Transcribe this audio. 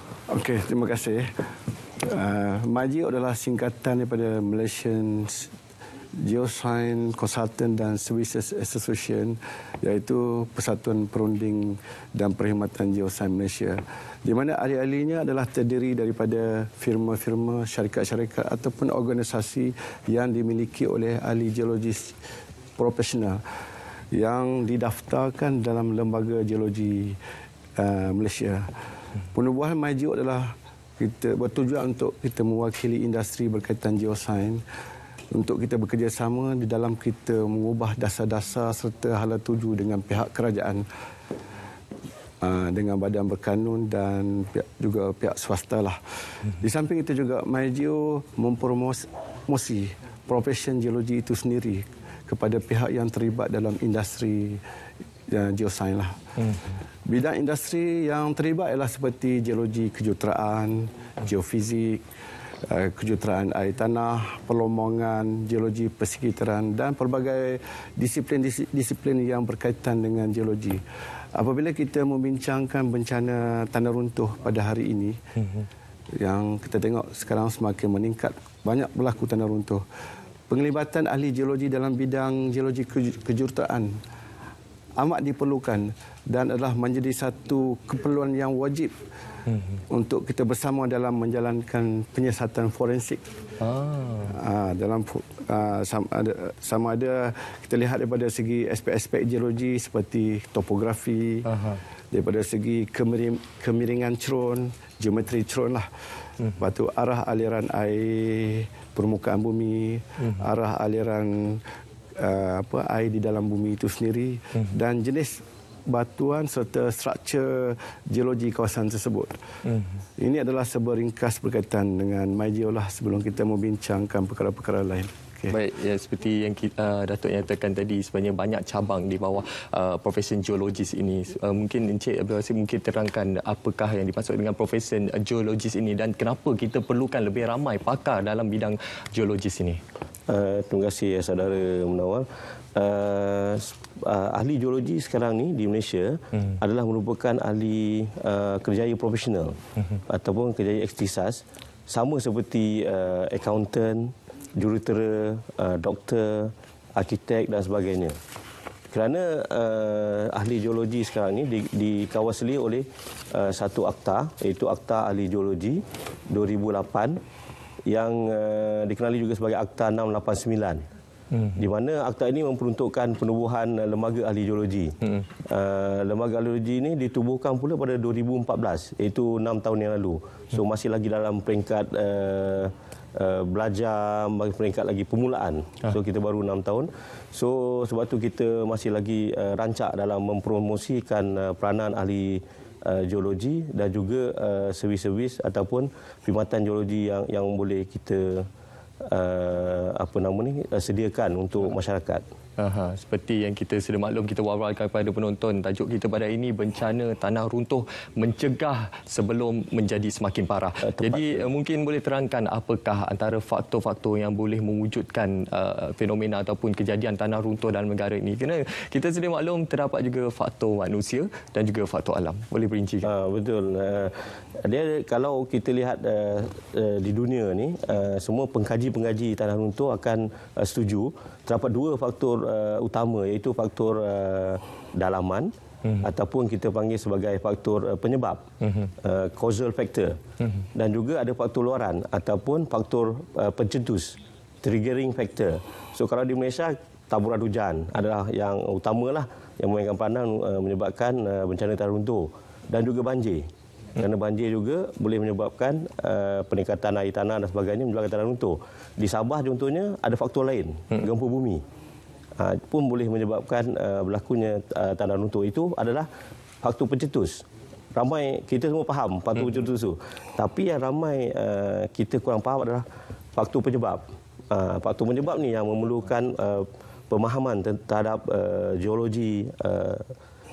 Okey, terima kasih. Uh, MyGeo adalah singkatan daripada Malaysian Geoscience Consultant dan Services Association iaitu Persatuan Perunding dan Perkhidmatan Geoscience Malaysia di mana ahli-ahlinya adalah terdiri daripada firma-firma, syarikat-syarikat ataupun organisasi yang dimiliki oleh ahli geologis profesional yang didaftarkan dalam Lembaga Geologi uh, Malaysia. Penubuhan MyGeo adalah kita bertujuan untuk kita mewakili industri berkaitan geoscience untuk kita bekerjasama di dalam kita mengubah dasar-dasar serta hala tuju dengan pihak kerajaan ah, dengan badan berkanun dan pihak, juga pihak swasta lah. Di samping itu juga MyGeo mempromosi profesion geologi itu sendiri kepada pihak yang terlibat dalam industri uh, geosains lah. Bidang industri yang terlibat ialah seperti geologi kejuruteraan, geofizik, Eh, kejuruteraan air tanah, pelomongan, geologi persekitaran dan pelbagai disiplin-disiplin yang berkaitan dengan geologi. Apabila kita membincangkan bencana tanah runtuh pada hari ini, mm-hmm. yang kita tengok sekarang semakin meningkat, banyak berlaku tanah runtuh. Penglibatan ahli geologi dalam bidang geologi kejuruteraan amat diperlukan dan adalah menjadi satu keperluan yang wajib hmm. untuk kita bersama dalam menjalankan penyiasatan forensik. Ah. dalam uh, sama, ada, sama ada kita lihat daripada segi aspek-aspek geologi seperti topografi, Aha. daripada segi kemiring, kemiringan cerun, geometri cerun lah. Hmm. Lepas tu arah aliran air permukaan bumi, hmm. arah aliran uh, apa air di dalam bumi itu sendiri hmm. dan jenis batuan serta struktur geologi kawasan tersebut. Mm-hmm. Ini adalah sebuah ringkas berkaitan dengan MyGeo lah sebelum kita membincangkan perkara-perkara lain. Okay. Baik, ya, seperti yang kita, uh, Datuk nyatakan tadi, sebenarnya banyak cabang di bawah uh, profesion geologis ini. Uh, mungkin Encik Abdul Hasim mungkin terangkan apakah yang dimaksud dengan profesion geologis ini dan kenapa kita perlukan lebih ramai pakar dalam bidang geologis ini. Uh, terima kasih ya saudara Munawar uh, uh, ahli geologi sekarang ni di Malaysia hmm. adalah merupakan ahli uh, kerjaya profesional hmm. ataupun kerjaya ikhtisas sama seperti uh, accountant, jurutera, uh, doktor, arkitek dan sebagainya. Kerana uh, ahli geologi sekarang ini di, dikawasili oleh uh, satu akta iaitu Akta Ahli Geologi 2008 yang uh, dikenali juga sebagai Akta 689 Hmm. Di mana akta ini memperuntukkan penubuhan uh, lembaga ahli geologi. Hmm. Uh, lembaga ahli geologi ini ditubuhkan pula pada 2014, iaitu enam tahun yang lalu. So hmm. masih lagi dalam peringkat uh, uh, belajar, peringkat lagi permulaan. Ah. So kita baru enam tahun. So sebab tu kita masih lagi uh, rancak dalam mempromosikan uh, peranan ahli uh, geologi dan juga uh, servis-servis ataupun perkhidmatan geologi yang yang boleh kita uh, apa nama ni uh, sediakan untuk masyarakat. Aha, seperti yang kita sudah maklum kita wawarkan kepada penonton tajuk kita pada ini bencana tanah runtuh mencegah sebelum menjadi semakin parah. Uh, Jadi uh, mungkin boleh terangkan apakah antara faktor-faktor yang boleh mewujudkan uh, fenomena ataupun kejadian tanah runtuh dalam negara ini. Kerana kita sudah maklum terdapat juga faktor manusia dan juga faktor alam. Boleh perinci? Uh, betul. Uh, dia kalau kita lihat uh, uh, di dunia ni uh, semua pengkaji-pengkaji tanah runtuh akan uh, setuju terdapat dua faktor uh, utama iaitu faktor uh, dalaman mm-hmm. ataupun kita panggil sebagai faktor uh, penyebab mm-hmm. uh, causal factor mm-hmm. dan juga ada faktor luaran ataupun faktor uh, pencetus triggering factor so kalau di Malaysia taburan hujan adalah yang utamalah yang memainkan peranan uh, menyebabkan uh, bencana tanah runtuh dan juga banjir. Kerana banjir juga boleh menyebabkan uh, peningkatan air tanah dan sebagainya menyebabkan tanah runtuh. Di Sabah contohnya ada faktor lain, hmm. gempa bumi. Uh, pun boleh menyebabkan uh, berlakunya uh, tanah runtuh itu adalah faktor pencetus. Ramai kita semua faham faktor hmm. pencetus itu. Tapi yang ramai uh, kita kurang faham adalah faktor penyebab. Uh, faktor penyebab ni yang memerlukan uh, pemahaman terhadap uh, geologi uh,